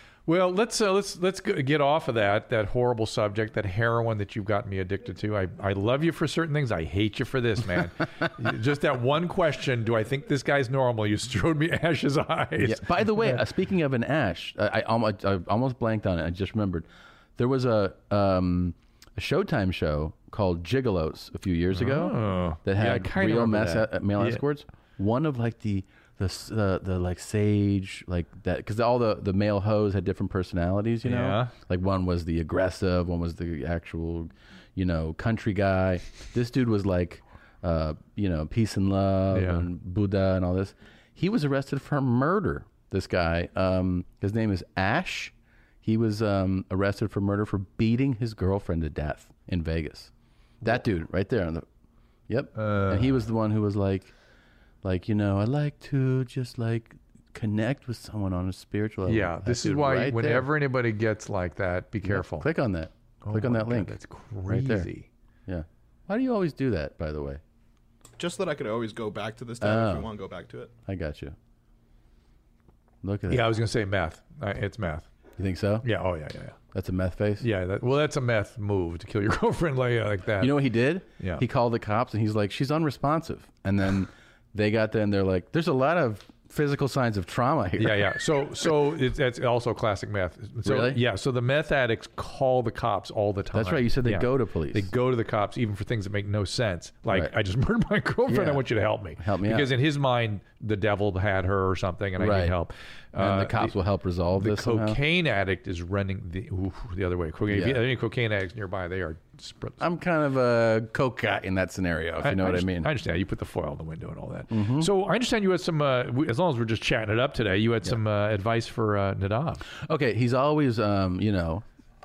Well, let's uh, let's let's g- get off of that that horrible subject, that heroin that you've gotten me addicted to. I, I love you for certain things. I hate you for this, man. Just that one question: Do I think this guy's normal? You showed me Ash's eyes. Yeah. By the way, uh, speaking of an ash, I, I, almost, I almost blanked on it. I just remembered there was a, um, a Showtime show called Gigolos a few years ago that Oh. Yeah, I had kinda real remember mass, that. uh, male Yeah. escorts. One of like the the s- uh, the like sage like that because all the the male hoes had different personalities. You know, Yeah. like one was the aggressive, one was the actual, you know, country guy. This dude was like. Uh, you know, peace and love, Yeah. and Buddha and all this. He was arrested for murder. This guy, um, his name is Ash. He was um, arrested for murder for beating his girlfriend to death in Vegas. That dude right there on the, yep. Uh, and he was the one who was like, like you know, I like to just like connect with someone on a spiritual level. Yeah, That this is dude why right there. whenever anybody gets like that, be careful. Oh click on that, click on my that God, link. That's Right crazy. there. Yeah. Why do you always do that? By the way, Just so that I could always go back to this time if Oh. you want to go back to it. I got you. Look at that. Yeah, I was gonna say math. I, it's math. You think so? Yeah. Oh yeah, yeah, yeah. That's a meth face. Yeah. That, well, that's a meth move to kill your girlfriend like, like that. You know what he did? Yeah. He called the cops and he's like, she's unresponsive. And then they got there and they're like, there's a lot of physical signs of trauma here. Yeah, yeah. So, so it's, that's also classic meth. So, Really? Yeah. So the meth addicts call the cops all the time. That's right. You said they Yeah. go to police. They go to the cops even for things that make no sense. Like Right. I just murdered my girlfriend. I Yeah. want you to help me. Help me out. Because in his mind, the devil had her or something, and I need Right. help. and Uh, the cops will help resolve the this somehow. cocaine addict is running the oof, the other way. Cocaine, If you Yeah. have any cocaine addicts nearby, they are. Sp- I'm kind of a coke guy in that scenario, if you know what I understand- mean. Mm-hmm. I understand. You put the foil in the window and all that. So I understand you had some. Uh, we, as long as we're just chatting it up today, you had some uh, advice for uh, Nadav. okay, he's always, um, you know,